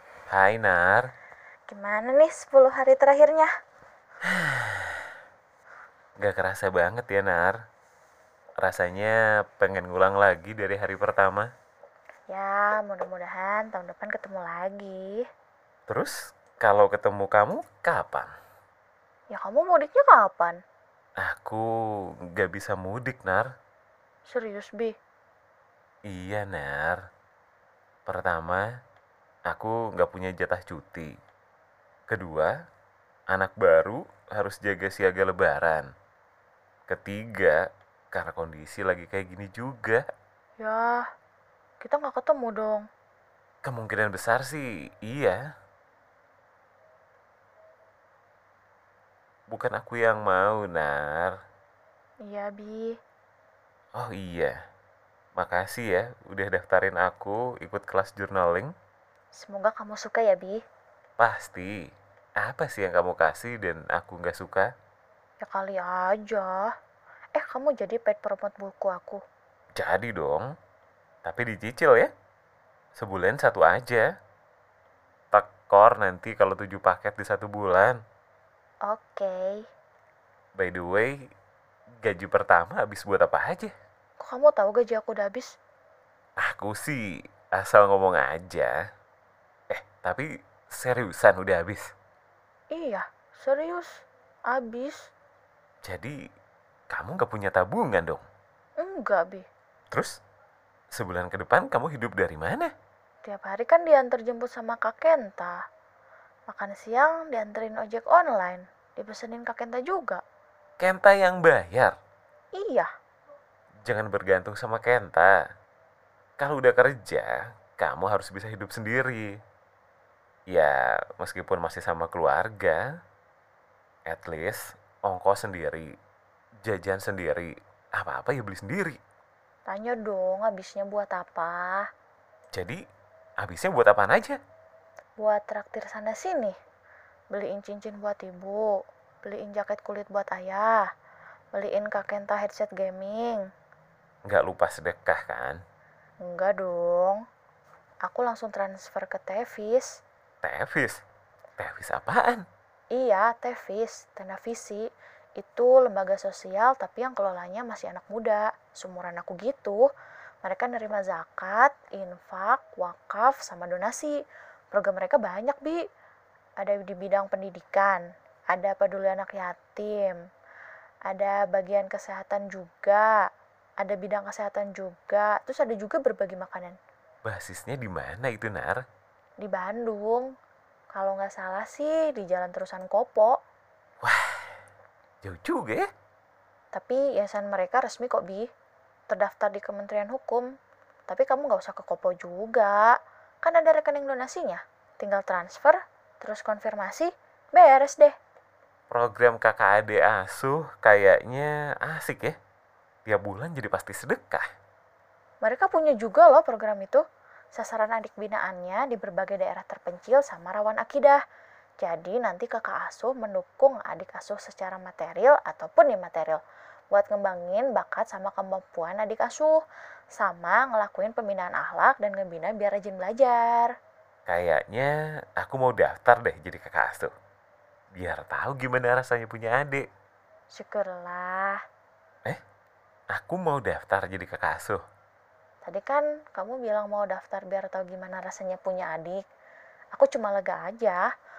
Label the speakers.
Speaker 1: Hai Nar,
Speaker 2: Gimana nih 10 hari terakhirnya?
Speaker 1: gak kerasa banget ya Nar. Rasanya pengen ngulang lagi dari hari pertama.
Speaker 2: Ya, mudah-mudahan tahun depan ketemu lagi.
Speaker 1: Terus, kalau ketemu kamu, kapan?
Speaker 2: Ya kamu mudiknya kapan?
Speaker 1: Aku gak bisa mudik Nar.
Speaker 2: Serius Bi?
Speaker 1: Iya Nar. Pertama, aku gak punya jatah cuti. Kedua, anak baru harus jaga siaga lebaran. Ketiga, karena kondisi lagi kayak gini juga.
Speaker 2: Ya, kita nggak ketemu dong.
Speaker 1: Kemungkinan besar sih iya. Bukan aku yang mau, Nar.
Speaker 2: Iya Bi.
Speaker 1: Oh iya. Makasih ya udah daftarin aku ikut kelas journaling.
Speaker 2: Semoga kamu suka ya Bi.
Speaker 1: Pasti. Apa sih yang kamu kasih dan aku nggak suka?
Speaker 2: Ya kali aja. Eh kamu jadi pet promote buku aku.
Speaker 1: Jadi dong. Tapi dicicil ya. Sebulan satu aja. Tekor nanti kalau tujuh paket di satu bulan.
Speaker 2: Oke.
Speaker 1: By the way, gaji pertama habis buat apa aja?
Speaker 2: Kok kamu tahu gaji aku udah habis?
Speaker 1: Aku sih asal ngomong aja. Eh, tapi seriusan udah habis.
Speaker 2: Iya, serius. Habis?
Speaker 1: Jadi, kamu nggak punya tabungan dong?
Speaker 2: Enggak Bi.
Speaker 1: Terus, sebulan ke depan kamu hidup dari mana?
Speaker 2: Tiap hari kan diantar jemput sama Kak Kenta. Makan siang dianterin ojek online. Dipesenin Kak Kenta juga.
Speaker 1: Kenta yang bayar.
Speaker 2: Iya,
Speaker 1: Jangan bergantung sama Kenta. Kalau udah kerja, kamu harus bisa hidup sendiri. Ya, meskipun masih sama keluarga, at least ongkos sendiri, jajan sendiri, apa-apa ya beli sendiri.
Speaker 2: tanya dong habisnya buat apa?
Speaker 1: Jadi, habisnya buat apaan aja?
Speaker 2: Buat traktir sana-sini. Beliin cincin buat ibu. Beliin jaket kulit buat ayah. Beliin Kak Kenta headset gaming.
Speaker 1: Nggak lupa sedekah kan?
Speaker 2: Enggak dong. Aku langsung transfer ke Tevis.
Speaker 1: Tevis. Tevis apaan?
Speaker 2: Iya, Tevis, Tenda Visi. Itu lembaga sosial tapi yang kelolanya masih anak muda. Sumuran aku gitu. Mereka nerima zakat, infak, wakaf, sama donasi. Program mereka banyak, Bi. Ada di bidang pendidikan, ada peduli anak yatim, ada bagian kesehatan juga, ada bidang kesehatan juga, terus ada juga berbagi makanan.
Speaker 1: Basisnya di mana itu, Nar?
Speaker 2: Di Bandung, kalau nggak salah sih di Jalan Terusan Kopo.
Speaker 1: Jauh juga ya?
Speaker 2: Tapi yayasan mereka resmi kok, Bi. Terdaftar di Kementerian Hukum. Tapi kamu nggak usah ke Kopo juga. Kan ada rekening donasinya. Tinggal transfer, terus konfirmasi, beres deh.
Speaker 1: Program KKAD Asuh kayaknya asik ya. Tiap bulan jadi pasti sedekah.
Speaker 2: Mereka punya juga loh program itu. Sasaran adik binaannya di berbagai daerah terpencil sama rawan akidah. Jadi nanti kakak asuh mendukung adik asuh secara material ataupun imaterial buat ngembangin bakat sama kemampuan adik asuh sama ngelakuin pembinaan akhlak dan ngebina biar rajin belajar.
Speaker 1: Kayaknya aku mau daftar deh jadi kakak asuh. Biar tahu gimana rasanya punya adik.
Speaker 2: Syukurlah.
Speaker 1: Aku mau daftar jadi kakak asuh.
Speaker 2: Tadi kan kamu bilang mau daftar biar tahu gimana rasanya punya adik. Aku cuma lega aja.